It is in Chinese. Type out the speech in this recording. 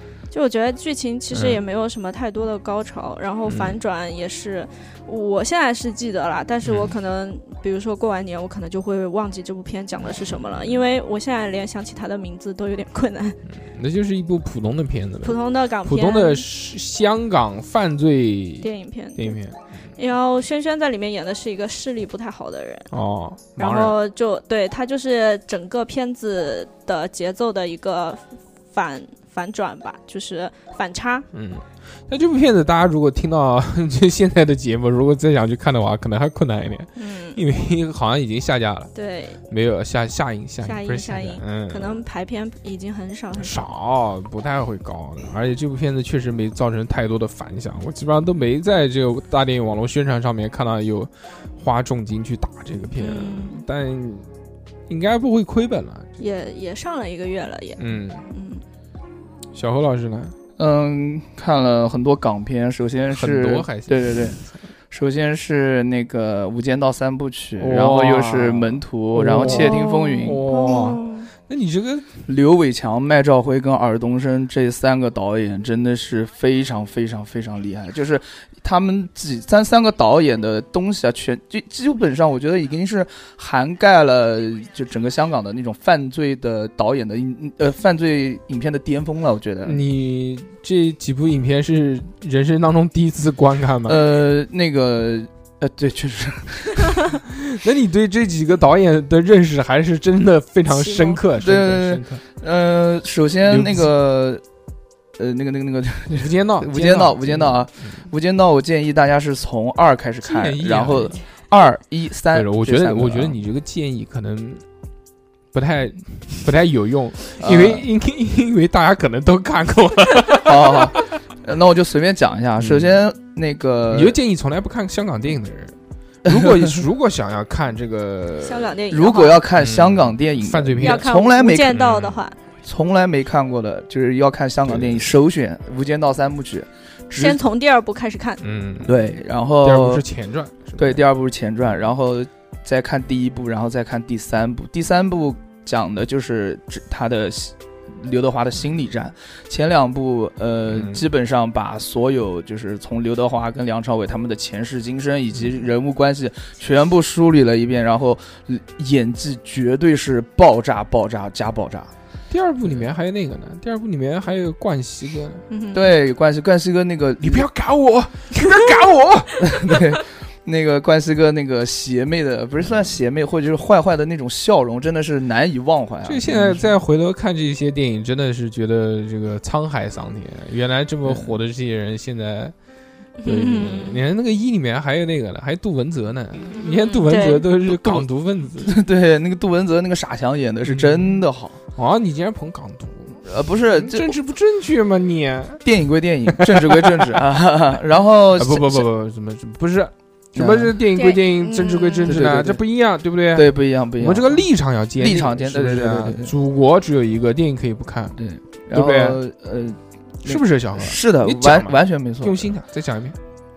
就我觉得剧情其实嗯也没有什么太多的高潮，然后嗯反转也是，我现在是记得了，但是我嗯可能比如说过完年，我可能就会忘记这部片讲的是什么了，因为我现在连想起它的名字都有点困难。那就是一部普通的片子普了，通的港片，普通的是香港犯罪电影片，电影片。然后轩轩在里面演的是一个视力不太好的人。哦，然盲人。后就对他就是整个片子的节奏的一个反反转吧，就是反差。嗯，那这部片子大家如果听到 就现在的节目，如果再想去看的话，可能还困难一点，嗯，因为好像已经下架了，对，没有下下映下映下映不是下下映嗯，可能排片已经很少很少。少，不太会高的。而且这部片子确实没造成太多的反响，我基本上都没在这个大电影网络宣传上面看到有花重金去打这个片，嗯但应该不会亏本了。也也上了一个月了，也嗯，嗯，小侯老师呢？嗯，看了很多港片，首先是很多还行对对对，首先是那个《无间道》三部曲，哇然后又是《门徒》，然后《窃听风云》哇，哦，那你这个刘伟强、麦兆辉跟尔冬升这三个导演真的是非常非常非常厉害，就是他们自己三三个导演的东西啊，全就基本上我觉得已经是涵盖了就整个香港的那种犯罪的导演的影呃犯罪影片的巅峰了，我觉得。嗯你这几部影片是人生当中第一次观看吗？呃呃，那个呃，对，确实， 那你对这几个导演的认识还是真的非常深刻，启蒙深刻对深刻。呃，首先那个，呃，那个那个那个《无间道，嗯无间道》，《无间道》啊，《无间道》，我建议大家是从二开始看，然后二一对三，了，我这觉得，三个我觉得啊你这个建议可能不太不太有用，呃因为因 因为大家可能都看过了。好好好，呃那我就随便讲一下。首嗯先，那个你就建议从来不看香港电影的人，如 果如果想要看这个香港电影的话。呃如果要看嗯香港电影的，犯罪要片，看从来没无间道》嗯的话，从来没看过的，就是要看香港电影，首选《无间道》三部曲，只先从第二部开始看。嗯，对，然第二部后是前传，是吧呃对，第二部是前传，然后再看第一部，然后再看第三部。第三部讲的就是这他的心刘德华的心理战，前两部呃、嗯基本上把所有就是从刘德华跟梁朝伟他们的前世今生以及人物关系全部梳理了一遍，然后呃演技绝对是爆炸爆炸加爆炸。第二部里面还有那个呢，第二部里面还有冠希哥啊呢，嗯哼，对，冠希冠希哥那个你不要搞 我，你不要搞我，对，那个冠希哥那个邪魅的，不是算邪魅，或者就是坏坏的那种笑容，真的是难以忘怀啊！这现在再回头看这些电影，真的是觉得这个沧海桑田。啊原来这么火的这些人，现在对，你嗯看那个一里面还有那个呢，还有杜文泽呢。嗯你看杜文泽对都是港独分 子， 对那个杜文泽那个傻强演的是真的好，啊，你竟然捧港独，呃，不是这哦政治不正确吗你？啊，电影归电影， 政治归政 治啊。然后不不不不，怎么不是？什么是电影归对电影，嗯政治归政治对嗯对呢？对对这不一样，对不对？，对不一样不一我样，们这个立场要坚定，立场坚是不是啊对对对对对对祖国只有一个，电影可以不看，对，对然不后对呃是不是小何？是的你，讲完嘛完全没错，用心的，再讲一遍。